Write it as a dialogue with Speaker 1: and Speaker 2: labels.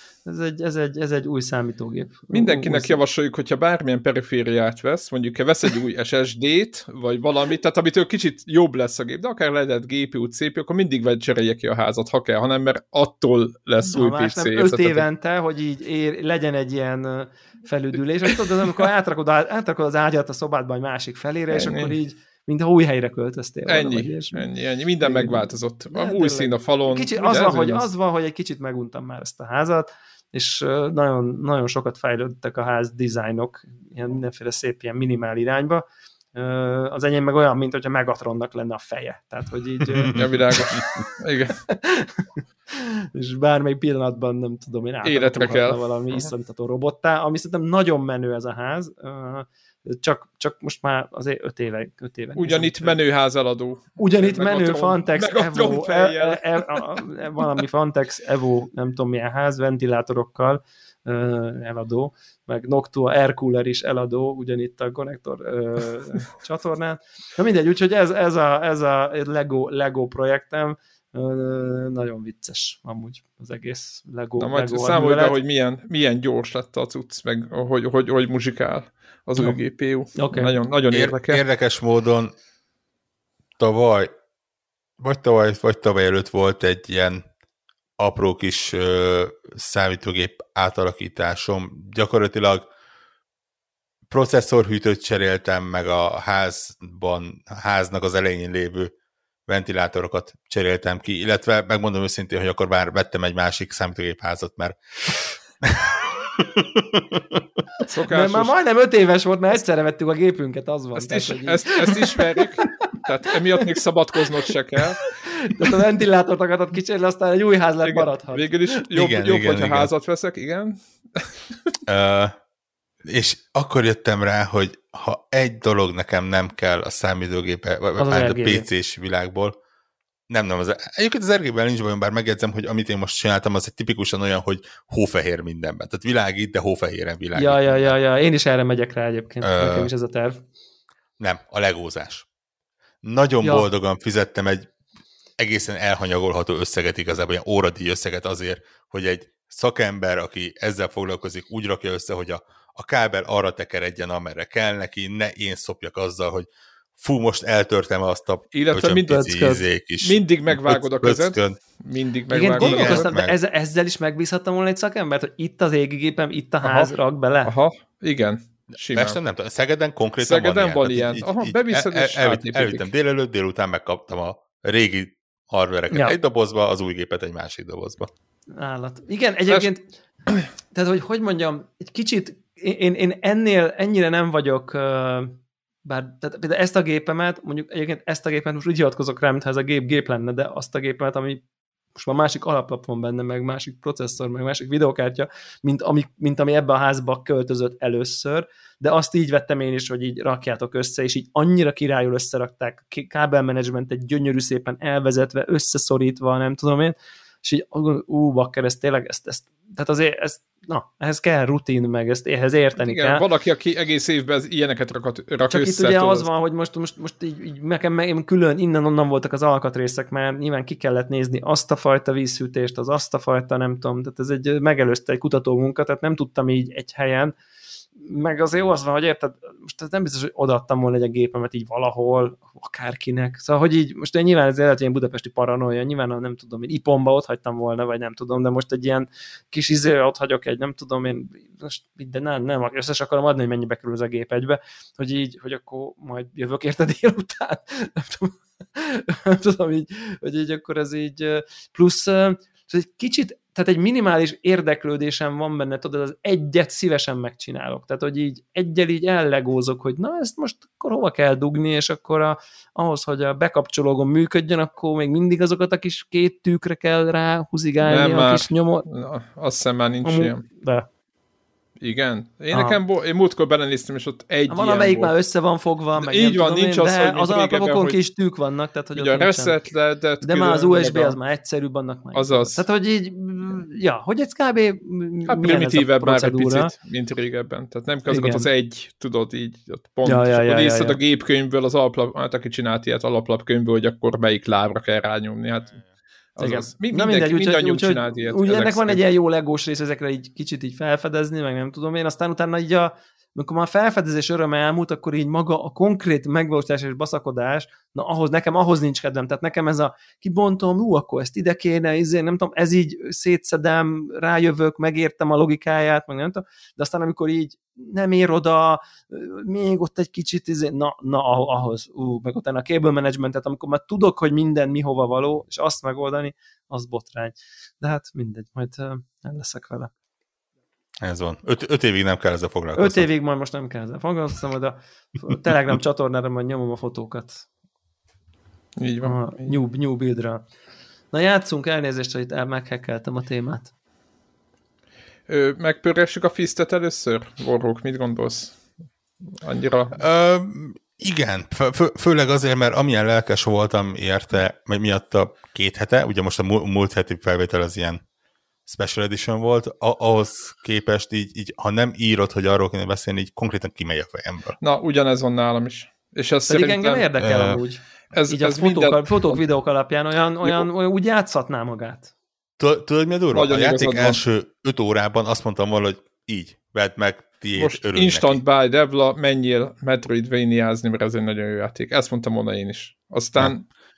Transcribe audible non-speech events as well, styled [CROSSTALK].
Speaker 1: ez egy, ez egy, ez egy új számítógép.
Speaker 2: Mindenkinek új javasoljuk, hogyha bármilyen perifériát vesz, mondjuk ha vesz egy új SSD-t, vagy valamit, tehát amitől kicsit jobb lesz a gép, de akár lehet GPU, CPU, akkor mindig vagy cserélje ki a házat, ha kell, hanem mert attól lesz Na, új PC. Nem
Speaker 1: öt évente, hogy így ér, legyen egy ilyen felüdülés, és tudod, amikor átrakod, átrakod az ágyat a szobádba egy másik felére, Ennyi. és akkor így mintha új helyre költöztél.
Speaker 2: Ennyi, ennyi, ennyi, minden megváltozott. A új szín a falon.
Speaker 1: Kicsit, az, van, hogy, az van, hogy egy kicsit meguntam már ezt a házat, és nagyon, nagyon sokat fejlődtek a ház dizájnok, ilyen mindenféle szép ilyen minimál irányba. Az enyém meg olyan, mint hogyha Megatronnak lenne a feje. Tehát, hogy így... [LAUGHS]
Speaker 2: ja, világos. Igen. [LAUGHS]
Speaker 1: és bármely pillanatban, nem tudom én, kell. valami iszonytató robottá, ami szerintem nagyon menő ez a ház csak, csak most már azért öt éve. Öt éve
Speaker 2: Ugyanitt menőház eladó.
Speaker 1: Ugyanitt menő Fantex Evo, e, e, e, e, valami Fantex Evo, nem tudom milyen ház, ventilátorokkal eladó, meg Noctua Air Cooler is eladó, ugyanitt a konnektor csatornán. Na mindegy, úgyhogy ez, ez, a, ez a Lego, Lego projektem, nagyon vicces amúgy az egész Lego.
Speaker 2: Na majd Lego számolj be, hogy milyen, milyen gyors lett a cucc, meg hogy, hogy, hogy muzsikál az új GPU. Okay. Nagyon, nagyon Ér, érdekes.
Speaker 3: Érdekes módon tavaly, vagy tavaly, vagy tavaly előtt volt egy ilyen apró kis ö, számítógép átalakításom. Gyakorlatilag processzorhűtőt cseréltem, meg a házban, a háznak az elején lévő ventilátorokat cseréltem ki, illetve megmondom őszintén, hogy akkor már vettem egy másik számítógépházat, mert
Speaker 1: Szokásos. Mert már majdnem öt éves volt, mert egyszerre vettük a gépünket, az van.
Speaker 2: Ezt, tehát, is, ezt, ezt ismerjük, tehát emiatt még szabadkoznod se kell.
Speaker 1: Tehát a ventilátort akartad kicserélni, aztán egy új ház lett maradhat.
Speaker 2: Végül is jobb, igen, jobb igen, hogyha igen. házat veszek, igen.
Speaker 3: Uh, és akkor jöttem rá, hogy ha egy dolog nekem nem kell a számítógépe, vagy a PC-s világból, nem, nem, az, egyébként az RGB-ben nincs bajom, bár megjegyzem, hogy amit én most csináltam, az egy tipikusan olyan, hogy hófehér mindenben. Tehát világít, de hófehéren világít.
Speaker 1: Ja, ja, ja, ja, én is erre megyek rá egyébként, Ö... nekem is ez a terv.
Speaker 3: Nem, a legózás. Nagyon ja. boldogan fizettem egy egészen elhanyagolható összeget igazából, olyan óradíj összeget azért, hogy egy szakember, aki ezzel foglalkozik, úgy rakja össze, hogy a, a kábel arra tekeredjen, amerre kell neki, ne én szopjak azzal, hogy fú, most eltörtem azt a
Speaker 2: Illetve mind,
Speaker 3: is.
Speaker 2: mindig megvágod a kezed. Mindig megvágod Igen,
Speaker 1: gondolkoztam, de ezzel, ezzel is megbízhattam volna egy szakembert, hogy itt az égigépem, itt a ház, Aha. rak bele.
Speaker 2: Aha, igen.
Speaker 3: Simán. Pesten nem tudom, Szegeden konkrétan
Speaker 2: Szegeden van ilyen. Van ilyen. Aha, beviszed
Speaker 3: és el, Elvittem délelőtt, délután megkaptam a régi hardvereket ja. egy dobozba, az új gépet egy másik dobozba.
Speaker 1: Állat. Igen, egyébként, tehát hogy hogy mondjam, egy kicsit, én, én ennél ennyire nem vagyok uh, bár tehát például ezt a gépemet, mondjuk egyébként ezt a gépet most úgy hivatkozok rá, mintha ez a gép gép lenne, de azt a gépemet, ami most már másik alaplap van benne, meg másik processzor, meg másik videokártya, mint ami, mint ami ebbe a házba költözött először, de azt így vettem én is, hogy így rakjátok össze, és így annyira királyul összerakták, kábelmenedzsment egy gyönyörű szépen elvezetve, összeszorítva, nem tudom én, és így, ú, bakker, ez tényleg, ezt, ezt, tehát azért ez, na, ehhez kell rutin, meg ezt ehhez érteni Igen, kell.
Speaker 2: valaki, aki egész évben ilyeneket rakat, rak
Speaker 1: Csak
Speaker 2: össze,
Speaker 1: itt ugye az van, hogy most, most, most így, így nekem meg, külön innen-onnan voltak az alkatrészek, mert nyilván ki kellett nézni azt a fajta vízhűtést, az azt a fajta, nem tudom, tehát ez egy megelőzte egy kutató munka, tehát nem tudtam így egy helyen, meg azért az van, hogy érted, most nem biztos, hogy odaadtam volna egy gépemet így valahol, akárkinek. Szóval, hogy így, most én nyilván ez lehet, ilyen budapesti paranoia, nyilván nem tudom, én Ipomba ott hagytam volna, vagy nem tudom, de most egy ilyen kis izé ott hagyok egy, nem tudom, én most de nem, nem, összes akarom adni, hogy mennyibe kerül ez a gép egybe, hogy így, hogy akkor majd jövök érte délután, [LAUGHS] nem tudom, nem tudom így, hogy így akkor ez így, plusz egy kicsit tehát egy minimális érdeklődésem van benne, tudod, az egyet szívesen megcsinálok. Tehát, hogy így egyel így ellegózok, hogy na, ezt most akkor hova kell dugni, és akkor a, ahhoz, hogy a bekapcsológon működjön, akkor még mindig azokat a kis két tűkre kell rá húzigálni Nem, a már, kis nyomot.
Speaker 2: Azt hiszem már nincs Amú, ilyen.
Speaker 1: De.
Speaker 2: Igen. Én Aha. nekem, bo- én múltkor belenéztem, és ott egy
Speaker 1: Van, amelyik volt. már össze van fogva, meg
Speaker 2: Így van, nincs én, az,
Speaker 1: de hogy az alapokon kis tűk vannak, tehát hogy
Speaker 2: ugye a reset le, de,
Speaker 1: de már az USB a... az már egyszerűbb, annak már.
Speaker 2: Azaz.
Speaker 1: Tehát, hogy így, ja, hogy ez kb.
Speaker 2: Hát primitívebb már egy picit, mint régebben. Tehát nem kell az egy, tudod, így ott pont, ja, ja, ja, ja, ja. a gépkönyvből, az alaplap, hát aki csinált ilyet alaplapkönyvből, hogy akkor melyik lábra kell rányomni. Hát Azaz. Mi, Na mindegy, úgy, úgy, csinált ilyet.
Speaker 1: Úgy ennek van egy ilyen jó legós rész, ezekre így kicsit így felfedezni, meg nem tudom én, aztán utána így a, amikor már felfedezés öröme elmúlt, akkor így maga a konkrét megvalósítás és baszakodás, na ahhoz, nekem ahhoz nincs kedvem, tehát nekem ez a kibontom, ú, akkor ezt ide kéne, izé, nem tudom, ez így szétszedem, rájövök, megértem a logikáját, meg nem tudom, de aztán amikor így nem ér oda, még ott egy kicsit, izé, na, na ahhoz, ú, meg utána a cable managementet, amikor már tudok, hogy minden mi hova való, és azt megoldani, az botrány. De hát mindegy, majd el leszek vele.
Speaker 3: Ez van. Öt, öt évig nem kell ezzel foglalkozni.
Speaker 1: Öt évig majd most nem kell ezzel foglalkozni, de a Telegram csatornára majd nyomom a fotókat.
Speaker 2: Így van.
Speaker 1: A new, new buildra. Na játszunk, elnézést, hogy itt meghekkeltem a témát.
Speaker 2: Ö, megpörgessük a fisztet először? Warrock, mit gondolsz? Annyira...
Speaker 3: Ö, igen, fő, fő, főleg azért, mert amilyen lelkes voltam érte, miatt a két hete, ugye most a múlt heti felvétel az ilyen Special Edition volt, ahhoz képest így, így, ha nem írod, hogy arról kéne beszélni, így konkrétan kimegy a fejemből.
Speaker 2: Na, ugyanez van nálam is. És ez
Speaker 1: Pedig engem érdekel uh, úgy. Ez, így ez a fotók, minden... fotók, videók alapján olyan, olyan, olyan úgy játszhatná magát.
Speaker 3: Tudod, mi a durva? A játék első öt órában azt mondtam volna, hogy így, vedd meg, tiéd,
Speaker 2: Most instant neki. buy, Devla, menjél Metroidvania-zni, mert ez egy nagyon jó játék. Ezt mondtam volna én is. Aztán...